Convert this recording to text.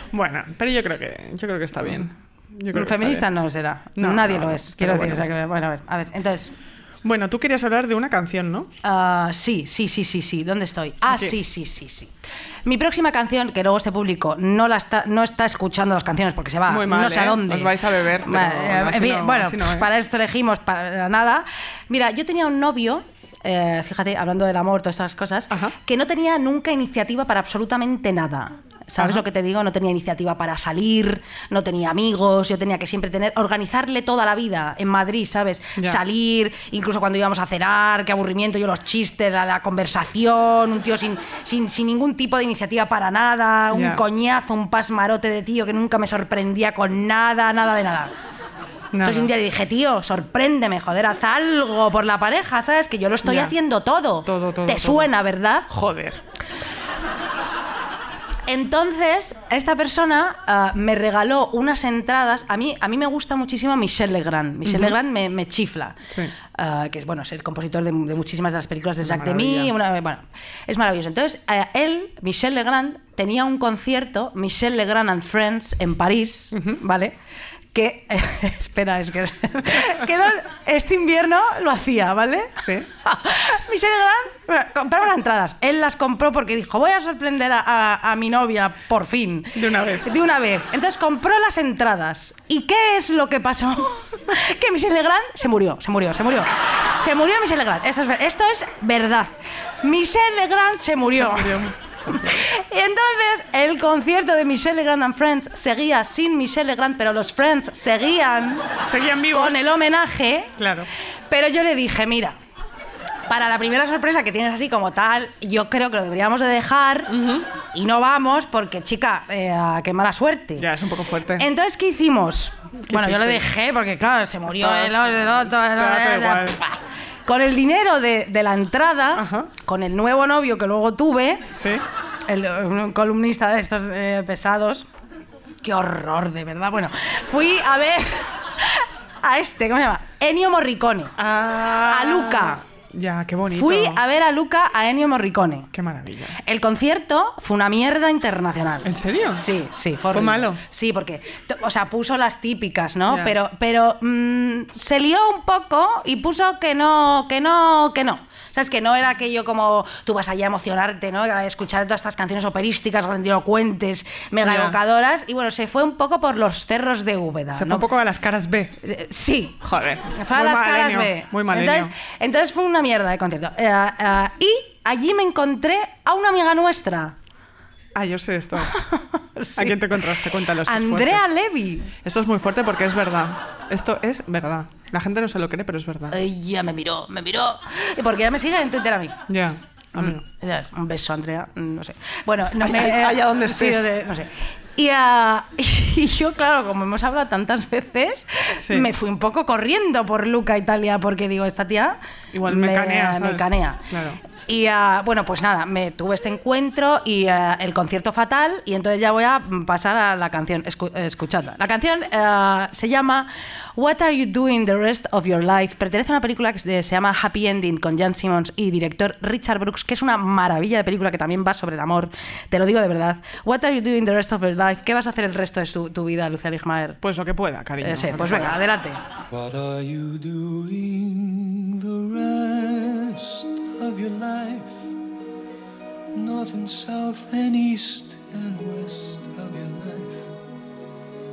Bueno, pero yo creo que, yo creo que está bien. Yo creo que está feminista bien. no será. No, Nadie no, lo no, es, quiero pero decir. o sea que, bueno, a ver, a ver. Entonces, Bueno, tú querías hablar de una canción, ¿no? ah, sí, sí, sí, sí, sí. ¿Dónde estoy? Ah, Aquí. sí, sí, sí, sí. Mi próxima canción, que luego se publicó, no la está, no está escuchando las canciones porque se va Muy mal, no sé a ¿eh? dónde. Os vais a beber, pero eh, así en fin, no- bueno, así no, pf, ¿eh? para esto elegimos para nada. Mira, yo tenía un novio, eh, fíjate, hablando del amor, todas estas cosas, Ajá. que no tenía nunca iniciativa para absolutamente nada. ¿Sabes Ajá. lo que te digo? No tenía iniciativa para salir, no tenía amigos, yo tenía que siempre tener, organizarle toda la vida en Madrid, ¿sabes? Ya. Salir, incluso cuando íbamos a cenar, qué aburrimiento, yo los chistes, la, la conversación, un tío sin, sin, sin ningún tipo de iniciativa para nada, un Ya. coñazo, un pasmarote de tío que nunca me sorprendía con nada, nada de nada. Entonces un día le dije, tío, sorpréndeme, joder, haz algo por la pareja, ¿sabes? Que yo lo estoy Ya. haciendo todo. Todo, todo, Te todo. suena, ¿verdad? Joder. Entonces, esta persona ah, me regaló unas entradas. A mí, a mí me gusta muchísimo Michel Legrand. Michel Legrand me, me chifla. Sí. Ah, que es, bueno, es el compositor de, de muchísimas de las películas de Una Jacques Demy. maravilla. una- bueno, es maravilloso. Entonces, eh, él, Michel Legrand, tenía un concierto, Michel Legrand and Friends, en París, ¿vale? Que, espera, es que, que no- este invierno lo hacía, ¿vale? Sí. Michelle Legrand bueno, compraba las entradas. Él las compró porque dijo, voy a sorprender a, a- a mi novia, por fin. De una vez. De una vez. Entonces compró las entradas. ¿Y qué es lo que pasó? que Michelle Legrand se murió, se murió, se murió. Se murió Michelle Legrand. Esto es, ver- esto es verdad. Michelle Legrand se murió. Y entonces el concierto de Michelle Legrand and Friends seguía sin Michelle Legrand, pero los Friends seguían Seguían vivos. con el homenaje. Claro. Pero yo le dije, mira, para la primera sorpresa que tienes así como tal, yo creo que lo deberíamos de dejar y no vamos porque, chica, eh, qué mala suerte. Ya, es un poco fuerte. Entonces, ¿qué hicimos? bueno, yo lo hicisteis? dejé porque, claro, se murió Estabas- el otro, el otro, el Estaba todo otro, igual. Con el dinero de, de la entrada, Ajá. con el nuevo novio que luego tuve, Sí. el, un columnista de estos eh, pesados. Qué horror, de verdad. Bueno, fui a ver a este, ¿cómo se llama? Ennio Morricone. Ah, A Luca. Ya, qué bonito. Fui a ver a Luca a Ennio Morricone. Qué maravilla. El concierto fue una mierda internacional. ¿En serio? Sí, sí, fue, ¿Fue horrible. malo? Sí, porque, t- o sea, puso las típicas, ¿no? Ya. Pero, pero mm, se lió un poco y puso que no, que no, que no. O sea, es que no era aquello como tú vas allá a emocionarte, ¿no? A escuchar todas estas canciones operísticas, grandilocuentes, mega Ya. evocadoras. Y bueno, se fue un poco por los cerros de Úbeda. Se fue Ah, ¿no? un poco a las caras B. Eh, Sí, Joder. me fue a Muy las mal caras genio, B. Muy mal entonces, genio. entonces fue una mierda de concierto. Eh, eh, y allí me encontré a una amiga nuestra. Ah, yo sé esto. ¿A Sí. quién te encontraste? Cuéntalos. que es Andrea fuerte. Levy. Esto es muy fuerte porque es verdad. Esto es verdad. La gente no se lo cree, pero es verdad. Ella me miró, me miró. Porque ella me sigue en Twitter a mí. Ya. mm. amigo. Ya, Un beso, Andrea. No sé. Bueno, no Ay, me. ay, allá donde sí, estés. donde- no sé. Y, ah, y yo, claro, como hemos hablado tantas veces, Sí. me fui un poco corriendo por Luca Italia porque digo, esta tía. Igual me canea, Me ¿sabes? canea. Claro. Y ah, bueno, pues nada, me tuve este encuentro y ah, el concierto fatal, y entonces ya voy a pasar a la canción, escu- eh, escuchadla. La canción ah, se llama What Are You Doing the Rest of Your Life? Pertenece a una película que se se llama Happy Ending con Jan Simmons y director Richard Brooks, que es una maravilla de película que también va sobre el amor, te lo digo de verdad. What Are You Doing the Rest of Your Life? ¿Qué vas a hacer el resto de su- tu vida, Lucía Ligmaer? Pues lo que pueda, cariño. Eh, sí, lo que pues pueda. venga, adelante. What are you doing the rest of your life? North and south and east and west of your life.